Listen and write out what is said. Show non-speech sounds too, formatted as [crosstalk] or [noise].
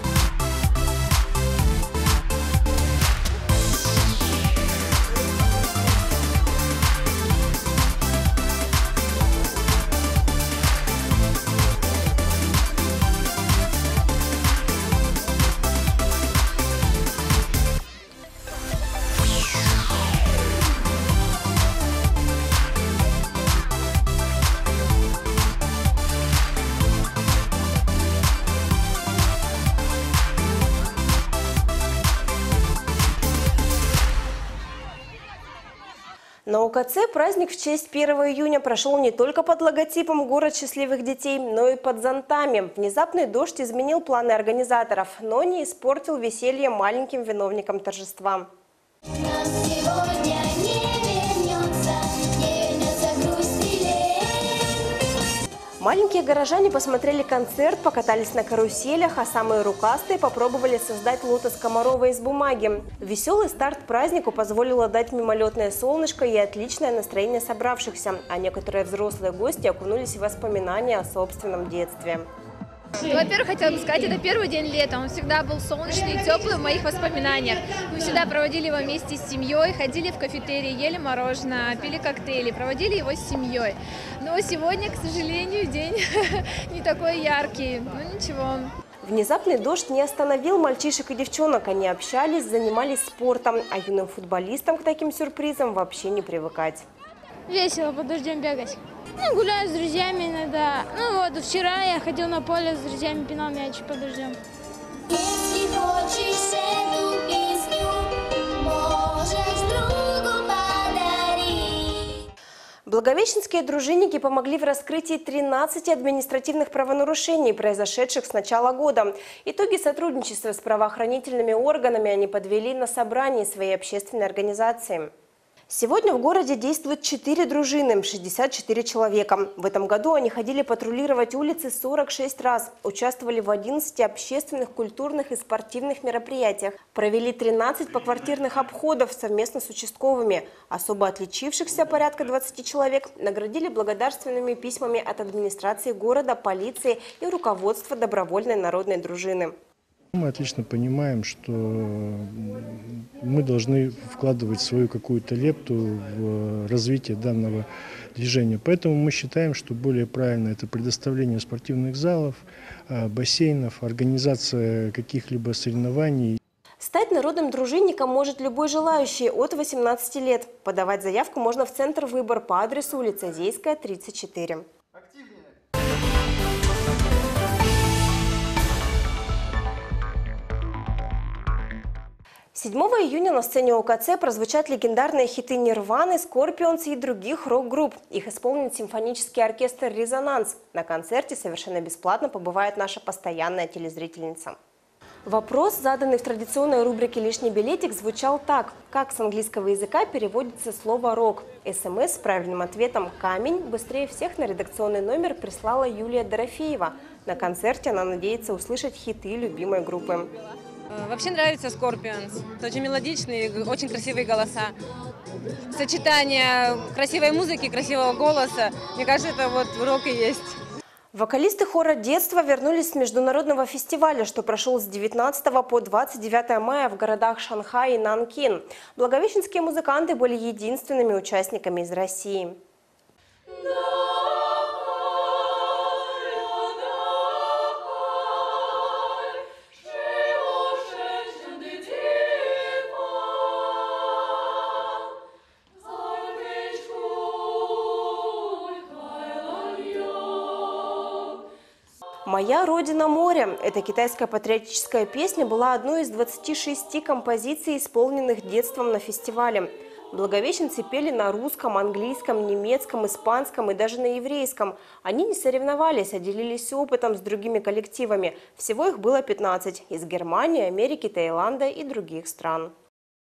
На УКЦ праздник в честь 1 июня прошел не только под логотипом «Город счастливых детей», но и под зонтами. Внезапный дождь изменил планы организаторов, но не испортил веселье маленьким виновникам торжества. Маленькие горожане посмотрели концерт, покатались на каруселях, а самые рукастые попробовали создать лотос Комарова из бумаги. Веселый старт празднику позволило дать мимолетное солнышко и отличное настроение собравшихся, а некоторые взрослые гости окунулись в воспоминания о собственном детстве. Ну, во-первых, хотела бы сказать, это первый день лета. Он всегда был солнечный и теплый в моих воспоминаниях. Мы всегда проводили его вместе с семьей, ходили в кафетерии, ели мороженое, пили коктейли, проводили его с семьей. Но сегодня, к сожалению, день [laughs] не такой яркий. Ну ничего. Внезапный дождь не остановил мальчишек и девчонок. Они общались, занимались спортом, а юным футболистам к таким сюрпризам вообще не привыкать. Весело под дождем бегать. Ну, гуляю с друзьями иногда. Ну вот, вчера я ходил на поле с друзьями, пинал мяч под дождем. Если хочешь эту песню, можешь другу подарить. Благовещенские дружинники помогли в раскрытии 13 административных правонарушений, произошедших с начала года. Итоги сотрудничества с правоохранительными органами они подвели на собрании своей общественной организации. Сегодня в городе действуют 4 дружины, 64 человека. В этом году они ходили патрулировать улицы 46 раз, участвовали в 11 общественных, культурных и спортивных мероприятиях, провели 13 поквартирных обходов совместно с участковыми. Особо отличившихся порядка 20 человек наградили благодарственными письмами от администрации города, полиции и руководства добровольной народной дружины. Мы отлично понимаем, что мы должны вкладывать свою какую-то лепту в развитие данного движения. Поэтому мы считаем, что более правильно это предоставление спортивных залов, э, бассейнов, организация каких-либо соревнований. Стать народным дружинником может любой желающий от 18 лет. Подавать заявку можно в Центр «Выбор» по адресу улица Зейская, 34. 7 июня на сцене ОКЦ прозвучат легендарные хиты «Нирваны», «Скорпионс» и других рок-групп. Их исполнит симфонический оркестр «Резонанс». На концерте совершенно бесплатно побывает наша постоянная телезрительница. Вопрос, заданный в традиционной рубрике «Лишний билетик», звучал так. Как с английского языка переводится слово «рок»? СМС с правильным ответом «камень» быстрее всех на редакционный номер прислала Юлия Дорофеева. На концерте она надеется услышать хиты любимой группы. Э, Вообще нравится Scorpions. Это очень мелодичные, очень красивые голоса. Сочетание красивой музыки, красивого голоса. Мне кажется, это вот рок и есть. Вокалисты хора детства вернулись с международного фестиваля, что прошел с 19 по 29 мая в городах Шанхай и Нанкин. Благовещенские музыканты были единственными участниками из России. «Моя родина море» – эта китайская патриотическая песня была одной из 26 композиций, исполненных детством на фестивале. Благовещенцы пели на русском, английском, немецком, испанском и даже на еврейском. Они не соревновались, а делились опытом с другими коллективами. Всего их было 15 – из Германии, Америки, Таиланда и других стран.